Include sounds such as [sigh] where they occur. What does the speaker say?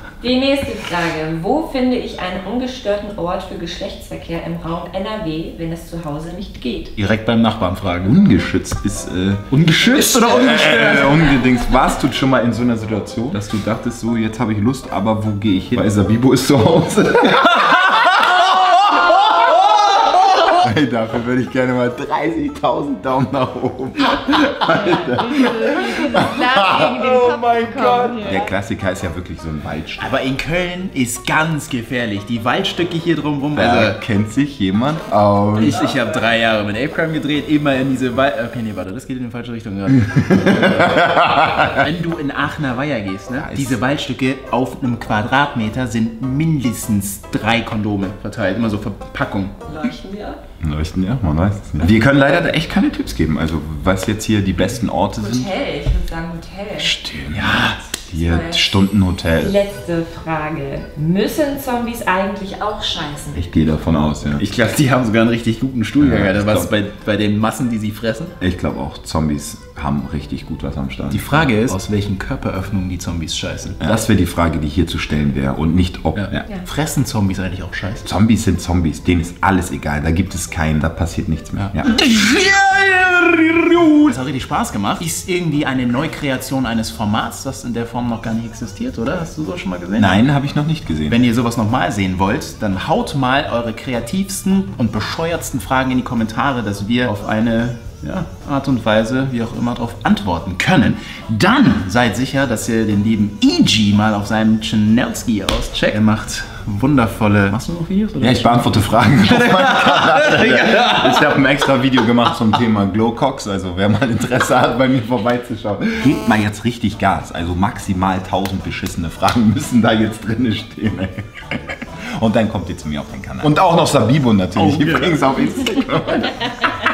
Die nächste Frage. Wo finde ich einen ungestörten Ort für Geschlechtsverkehr im Raum NRW, wenn es zu Hause nicht geht? Direkt beim Nachbarn fragen. Ungeschützt ist. Äh, Ungeschützt oder ungestört? Äh, ungedings. Warst du schon mal in so einer Situation, dass du dachtest, so jetzt habe ich Lust, aber wo gehe ich hin? Weil Sabibo ist zu Hause. [laughs] Hey, dafür würde ich gerne mal 30.000 Daumen nach oben. oh mein Gott. Der Klassiker ist ja wirklich so ein Waldstück. Aber in Köln ist ganz gefährlich. Die Waldstücke hier drumherum. Da Also, kennt sich jemand aus. ich, ich habe drei Jahre mit Ape Crime gedreht, immer in diese Wald. Okay, nee, warte, das geht in die falsche Richtung gerade. [laughs] Wenn du in Aachener Weiher gehst, ne? Diese Waldstücke auf einem Quadratmeter sind mindestens drei Kondome verteilt. Immer so Verpackung. Leuchten wir ab? Leuchten, ja, man weiß es nicht. Wir können leider echt keine Tipps geben. Also, was jetzt hier die besten Orte sind. Hotel, ich würde sagen Hotel. Stimmt. Ja, hier Stundenhotel. Letzte Frage. Müssen Zombies eigentlich auch scheißen? Ich gehe davon aus, ja. Ich glaube, die haben sogar einen richtig guten Stuhlgang, Ja, was glaub- bei, bei den Massen, die sie fressen. Ich glaube auch, Zombies haben richtig gut was am Start. Die Frage ist, aus welchen Körperöffnungen die Zombies scheißen. das wäre die Frage, die hier zu stellen wäre und nicht ob. Ja. Ja. Fressen Zombies eigentlich auch scheiße? Zombies sind Zombies, denen ist alles egal, da gibt es keinen, da passiert nichts mehr. Ja. Das hat richtig Spaß gemacht. Ist irgendwie eine Neukreation eines Formats, das in der Form noch gar nicht existiert, oder? Hast du sowas schon mal gesehen? Nein, habe ich noch nicht gesehen. Wenn ihr sowas nochmal sehen wollt, dann haut mal eure kreativsten und bescheuertsten Fragen in die Kommentare, dass wir auf eine ja, Art und Weise, wie auch immer, darauf antworten können. Dann seid sicher, dass ihr den lieben EG mal auf seinem Chanelski auscheckt. Er macht wundervolle... Machst du noch Videos? Oder? ja, ich beantworte Fragen. [laughs] Ich habe ein extra Video gemacht zum Thema Glowcocks, also wer mal Interesse hat, bei mir vorbeizuschauen. Gebt mal jetzt richtig Gas, also maximal 1000 beschissene Fragen müssen da jetzt drin stehen. ey. Und dann kommt ihr zu mir auf den Kanal. Und auch noch Sabibo natürlich, Oh, ja. übrigens auf Instagram.